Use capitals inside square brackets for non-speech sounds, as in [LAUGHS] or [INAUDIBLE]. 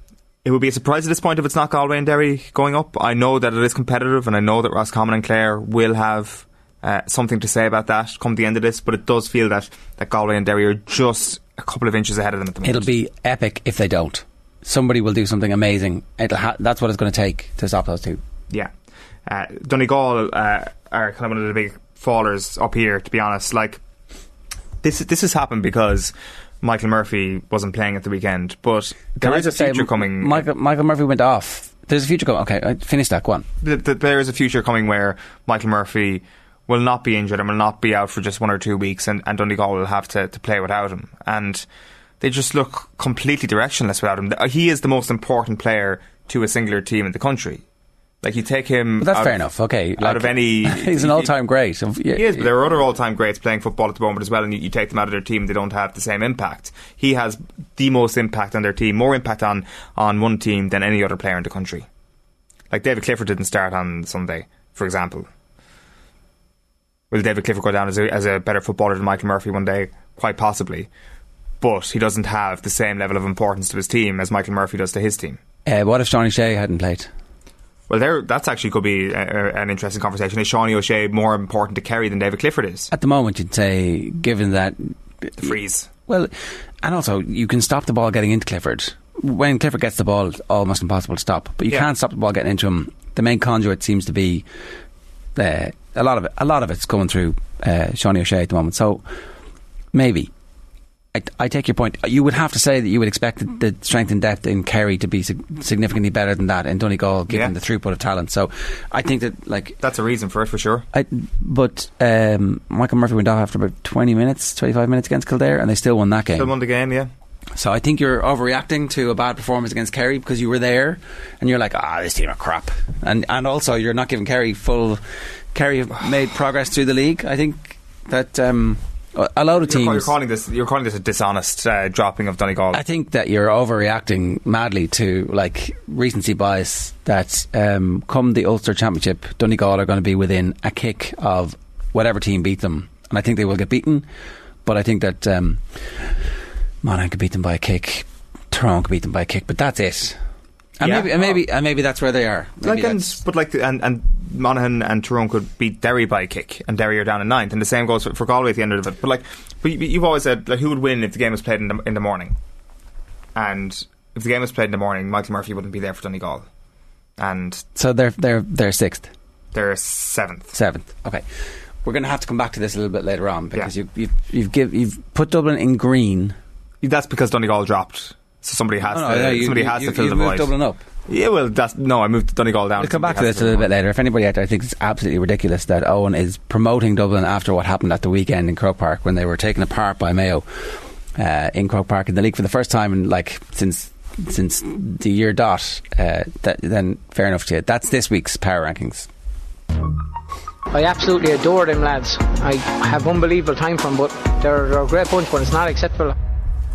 it would be a surprise at this point if it's not Galway and Derry going up. I know that it is competitive, and I know that Roscommon and Clare will have uh, something to say about that come the end of this. But it does feel that, that Galway and Derry are just a couple of inches ahead of them at the moment. It'll be epic if they don't. Somebody will do something amazing. It'll ha- that's what it's going to take to stop those two. yeah. Uh, Donegal uh, are kind of one of the big fallers up here. To be honest, like this this has happened because Michael Murphy wasn't playing at the weekend, but there Can is a future M- coming. Michael, Michael Murphy went off. There's a future coming. Okay, I finished that. Go on. th- th- there is a future coming where Michael Murphy will not be injured and will not be out for just one or two weeks, and, and Donegal will have to, to play without him. And they just look completely directionless without him. He is the most important player to a singular team in the country. Like you take him. But that's fair of- enough. Okay, Out like, of any, [LAUGHS] he's an all-time great. He is, but there are other all-time greats playing football at the moment as well, and you, you take them out of their team, they don't have the same impact. He has the most impact on their team, more impact on on one team than any other player in the country. Like David Clifford didn't start on Sunday, for example. Will David Clifford go down as a, as a better footballer than Michael Murphy one day? Quite possibly. But he doesn't have the same level of importance to his team as Michael Murphy does to his team. Uh, what if Johnny Shea hadn't played? Well, there, that's actually could be a, a, an interesting conversation. Is Seánie O'Shea more important to Kerry than David Clifford is? At the moment, you'd say, given that The freeze. Well, and also you can stop the ball getting into Clifford. When Clifford gets the ball, it's almost impossible to stop. But you Yeah. can't stop the ball getting into him. The main conduit seems to be uh, a lot of it. A lot of it's going through uh, Seánie O'Shea at the moment. So maybe I, I take your point. You would have to say that you would expect the, the strength and depth in Kerry to be sig- significantly better than that in Donegal, given Yeah. the throughput of talent. So I think that like That's a reason for it for sure. I, but um, Michael Murphy went off after about 20 minutes, 25 minutes against Kildare, and they still won that game. Still won the game, yeah. So I think you're overreacting to a bad performance against Kerry because you were there, and you're like, ah, this team are crap, and and also you're not giving Kerry full. Kerry have made [SIGHS] progress through the league. I think that um, a lot of teams. you're calling this you're calling this a dishonest uh, dropping of Donegal. I think that you're overreacting madly to like recency bias. That um, come the Ulster Championship, Donegal are going to be within a kick of whatever team beat them, and I think they will get beaten. But I think that um, Monaghan could beat them by a kick, Tyrone could beat them by a kick, but that's it. And Yeah. maybe, and maybe, and maybe that's where they are. Maybe like and, but like the- and and Monaghan and Tyrone could beat Derry by a kick, and Derry are down in ninth, and the same goes for, for Galway at the end of it. But like, but you, you've always said like who would win if the game was played in the in the morning, and if the game was played in the morning, Michael Murphy wouldn't be there for Donegal, and so they're they're they're sixth. they're seventh. Seventh. Okay. We're going to have to come back to this a little bit later on because you, you've you've give, you've put Dublin in green. That's because Donegal dropped, so somebody has Oh, no, to no, you- somebody you- has you- to fill you've the moved void. Dublin up. Yeah, well, that's no. I moved Donegal down. We'll come back to this has a little bit later. If anybody out there thinks it's absolutely ridiculous that Owen is promoting Dublin after what happened at the weekend in Croke Park when they were taken apart by Mayo uh, in Croke Park in the league for the first time in like since since the year dot, uh, that, then fair enough to you. That's this week's power rankings. I absolutely adore them lads. I have unbelievable time for them, but they're, they're a great bunch, but it's not acceptable.